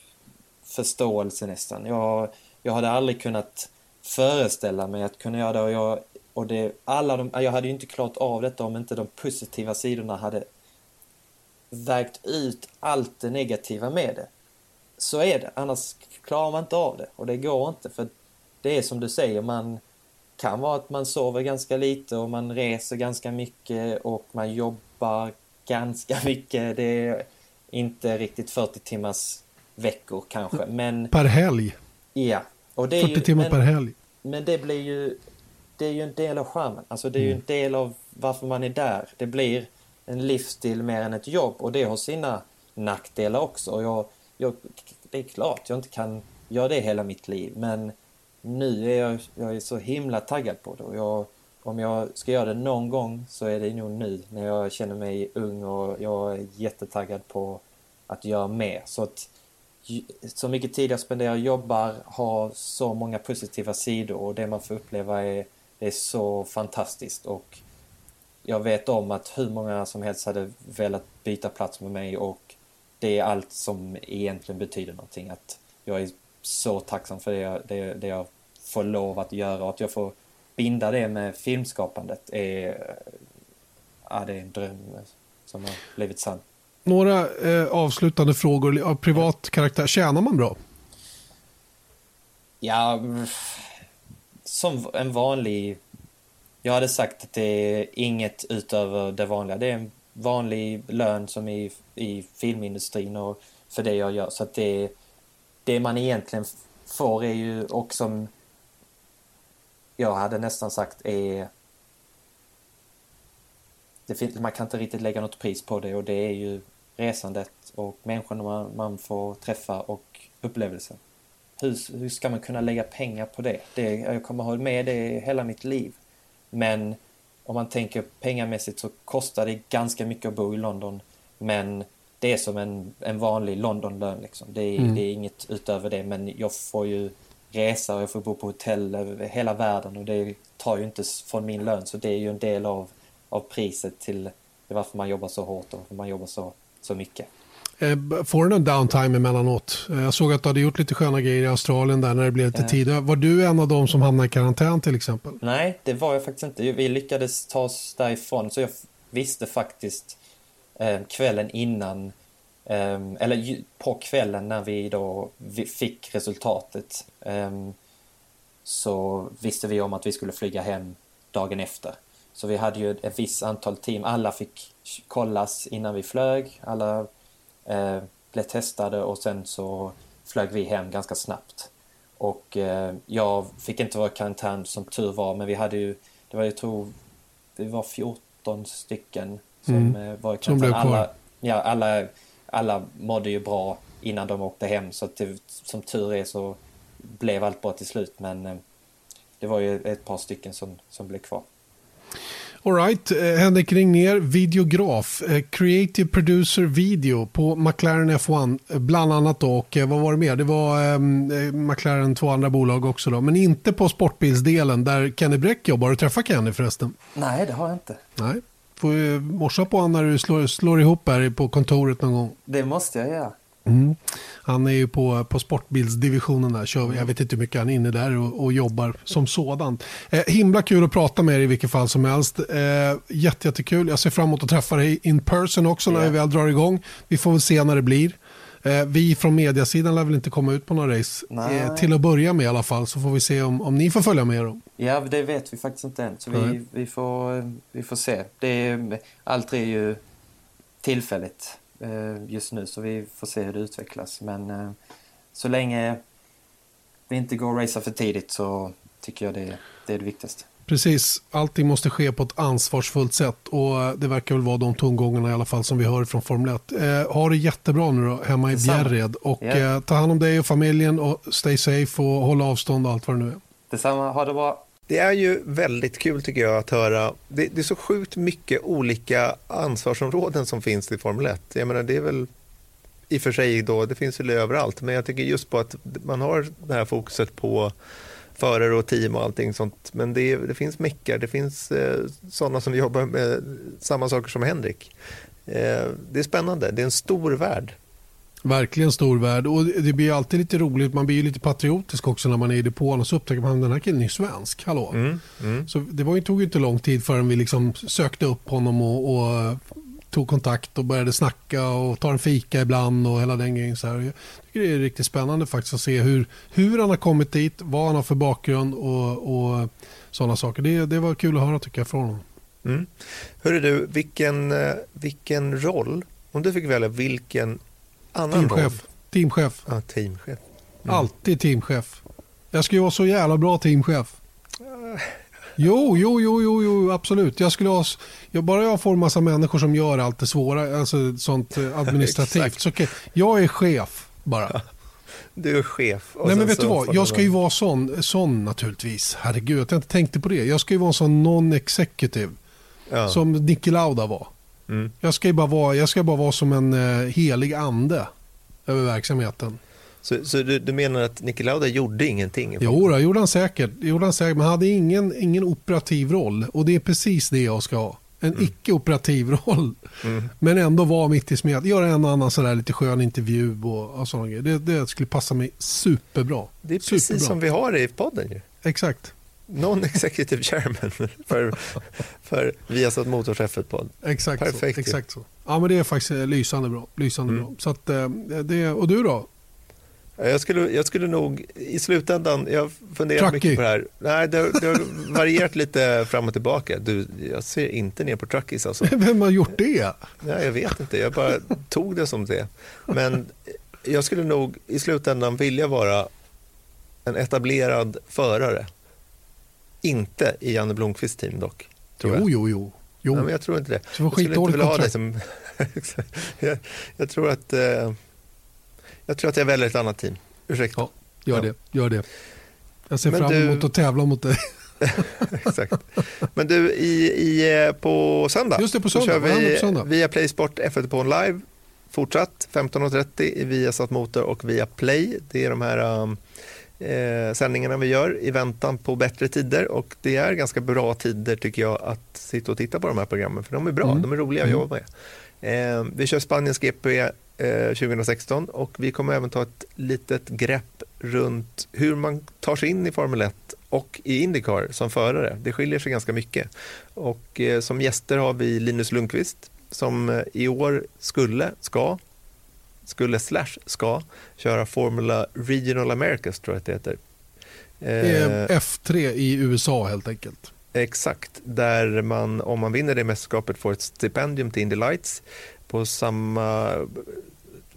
förståelse nästan. Jag, jag hade aldrig kunnat föreställa mig att kunna göra det och jag och det, alla de, jag hade ju inte klarat av detta om inte de positiva sidorna hade vägt ut allt det negativa med det. Så är det, annars klarar man inte av det och det går inte för det är som du säger, man kan vara att man sover ganska lite och man reser ganska mycket och man jobbar ganska mycket. Det är inte riktigt 40 timmars veckor kanske, men... Per helg? Ja. Och det är 40 ju, timmar men, per helg? Men det blir ju det är ju en del av charmen. Alltså det är ju en mm. del av varför man är där. Det blir en livsstil mer än ett jobb och det har sina nackdelar också. Och jag, jag, det är klart jag inte kan göra det hela mitt liv men nu är jag, jag är så himla taggad på det. Och jag, om jag ska göra det någon gång så är det nog nu när jag känner mig ung och jag är jättetaggad på att göra mer. Så att så mycket tid jag spenderar jobbar har så många positiva sidor och det man får uppleva är det är så fantastiskt och jag vet om att hur många som helst hade velat byta plats med mig och det är allt som egentligen betyder någonting. Att jag är så tacksam för det jag, det, det jag får lov att göra och att jag får binda det med filmskapandet är, ja, det är en dröm som har blivit sann. Några eh, avslutande frågor av privat karaktär. Tjänar man bra? Ja, som en vanlig... Jag hade sagt att det är inget utöver det vanliga. Det är en vanlig lön som i, i filmindustrin och för det jag gör. Så att det, det man egentligen får är ju, och som jag hade nästan sagt är... Det, man kan inte riktigt lägga något pris på det och det är ju resandet och människorna man, man får träffa och upplevelsen hur, hur ska man kunna lägga pengar på det? det? Jag kommer ha med det hela mitt liv. Men om man tänker pengamässigt så kostar det ganska mycket att bo i London. Men det är som en, en vanlig Londonlön. Liksom. Det, är, mm. det är inget utöver det. Men jag får ju resa och jag får bo på hotell över hela världen och det tar ju inte från min lön. Så det är ju en del av, av priset till varför man jobbar så hårt och varför man jobbar så, så mycket. Eh, får du någon downtime emellanåt? Eh, jag såg att du hade gjort lite sköna grejer i Australien där när det blev lite tid. Var du en av dem som hamnade i karantän till exempel? Nej, det var jag faktiskt inte. Vi lyckades ta oss därifrån så jag visste faktiskt eh, kvällen innan eller på kvällen när vi då fick resultatet eh, så visste vi om att vi skulle flyga hem dagen efter. Så vi hade ju ett visst antal team. Alla fick kollas innan vi flög. Alla eh, blev testade och sen så flög vi hem ganska snabbt. Och eh, jag fick inte vara i karantän som tur var, men vi hade ju, det var jag tror, vi var 14 stycken som mm. Eh, var i karantän. Alla, ja, alla, alla mådde ju bra innan de åkte hem, så det, som tur är så blev allt bra till slut, men eh, det var ju ett par stycken som, som blev kvar. Alright, eh, Henrik Ringner, videograf, eh, creative producer video på McLaren F1 eh, bland annat och vad var det mer? Det var eh, McLaren två andra bolag också då, men inte på sportbilsdelen där Kenny Bräck jobbar. Har du träffat Kenny förresten? Nej, det har jag inte. Nej, får morsa på honom när du slår, slår ihop här på kontoret någon gång. Det måste jag göra. Mm. Han är ju på, på sportbilsdivisionen där. Kör, jag vet inte hur mycket han är inne där och, och jobbar som sådant. Eh, himla kul att prata med er i vilket fall som helst. Eh, jätte, jättekul. Jag ser fram emot att träffa dig in person också när yeah. vi väl drar igång. Vi får väl se när det blir. Eh, vi från mediasidan lär väl inte komma ut på några race. Eh, till att börja med i alla fall så får vi se om, om ni får följa med dem. Ja, det vet vi faktiskt inte än. Så vi, vi, får, vi får se. Det är, allt är ju tillfälligt. Eh, just nu så vi får se hur det utvecklas. Men eh, så länge vi inte går och racea för tidigt så tycker jag det, det är det viktigaste. Precis, allting måste ske på ett ansvarsfullt sätt och det verkar väl vara de tongångarna i alla fall som vi hör från Formel 1. Eh, ha det jättebra nu då, hemma i Bjärred och Ja. eh, ta hand om dig och familjen och stay safe och hålla avstånd och allt vad det nu är. Detsamma, ha det bra. Det är ju väldigt kul tycker jag att höra. Det, det är så sjukt mycket olika ansvarsområden som finns i Formel 1. Jag menar det är väl i och för sig då, det finns väl överallt, men jag tycker just på att man har det här fokuset på förare och team och allting sånt. Men det, det finns meckar, det finns eh, sådana som jobbar med samma saker som Henrik. Eh, det är spännande, det är en stor värld. Verkligen stor värld och det blir alltid lite roligt, man blir lite patriotisk också när man är i depån och så upptäcker man att den här killen är svensk, hallå. Mm. Så det var ju, tog ju inte lång tid förrän vi liksom sökte upp honom och, och tog kontakt och började snacka och ta en fika ibland och hela den grejen. Så här. Jag tycker det är riktigt spännande faktiskt att se hur, hur han har kommit dit, vad han har för bakgrund och, och sådana saker. Det, det var kul att höra tycker jag från honom. Mm. Hörru du, vilken, eh, vilken roll, om du fick välja vilken annan roll? Teamchef. Teamchef. Ja, teamchef. Mm. Alltid teamchef. Jag ska ju vara så jävla bra teamchef. Jo, jo, jo, jo, jo absolut. Jag skulle ha, jag, bara jag får en massa människor som gör allt det svåra, alltså sånt eh, administrativt. Så okej, jag är chef bara. Du är chef. Nej men vet du vad, jag ska ju vara sån, sån naturligtvis. Herregud, att jag inte tänkte på det. Jag ska ju vara en sån non-executive Ja. som Niki Lauda var. Mm. Jag ska ju bara vara, jag ska bara vara som en eh, helig ande över verksamheten. Så, så du, du menar att Niki Lauda gjorde ingenting? Jo, det gjorde han säkert. Det gjorde han säkert men han hade ingen, ingen operativ roll. Och det är precis det jag ska ha. En icke-operativ roll. Mm. Men ändå vara mitt i smedet. Göra en och annan sådär lite skön intervju och, och sådana grejer. Det, det skulle passa mig superbra. Det är precis Superbra. som vi har i podden ju. Exakt. Non-executive chairman för, för Viasat Motors F1-podd. Exakt Perfekt så. Exakt så. Ja, men det är faktiskt eh, lysande bra. Lysande Mm. bra. Så att, eh, det, och du då? Jag skulle, jag skulle nog i slutändan, jag Truckee. mycket på det här. Nej, det, har- det har varierat lite fram och tillbaka. Du, jag ser inte ner på truckies alltså. Vem har gjort det? Nej, jag vet inte, jag bara tog det som det. Men jag skulle nog i slutändan vilja vara en etablerad förare. Inte i Janne Blomqvists team dock. Tror jag. Jo, jo, jo. jo. Nej, men jag tror inte det. Så det Jag skulle inte vilja ha kontrakt. som... jag, jag, tror att, eh, jag tror att jag väljer ett annat team. Ursäkta. Ja. Gör det, gör det. Jag ser Men fram du- emot att tävla mot dig. Exakt. Men du, i, i, eh, på söndag, Just det, på söndag. kör vi söndag? via Playsport F1 på live. Fortsatt 15.30 i Viasat Motor och via Play. Det är de här um, eh, sändningarna vi gör i väntan på bättre tider och det är ganska bra tider tycker jag att sitta och titta på de här programmen för de är bra, Mm. de är roliga att Mm. jobba med. Eh, vi kör Spaniens GP eh, 2016 och vi kommer även ta ett litet grepp runt hur man tar sig in i Formel 1 och i Indycar som förare. Det skiljer sig ganska mycket. Och eh, som gäster har vi Linus Lundqvist som eh, i år skulle, ska, skulle slash ska köra Formula Regional Americas tror jag att det heter. Det Eh, är F3 i USA helt enkelt. Exakt, där man om man vinner det mästerskapet får ett stipendium till Indy Lights. På samma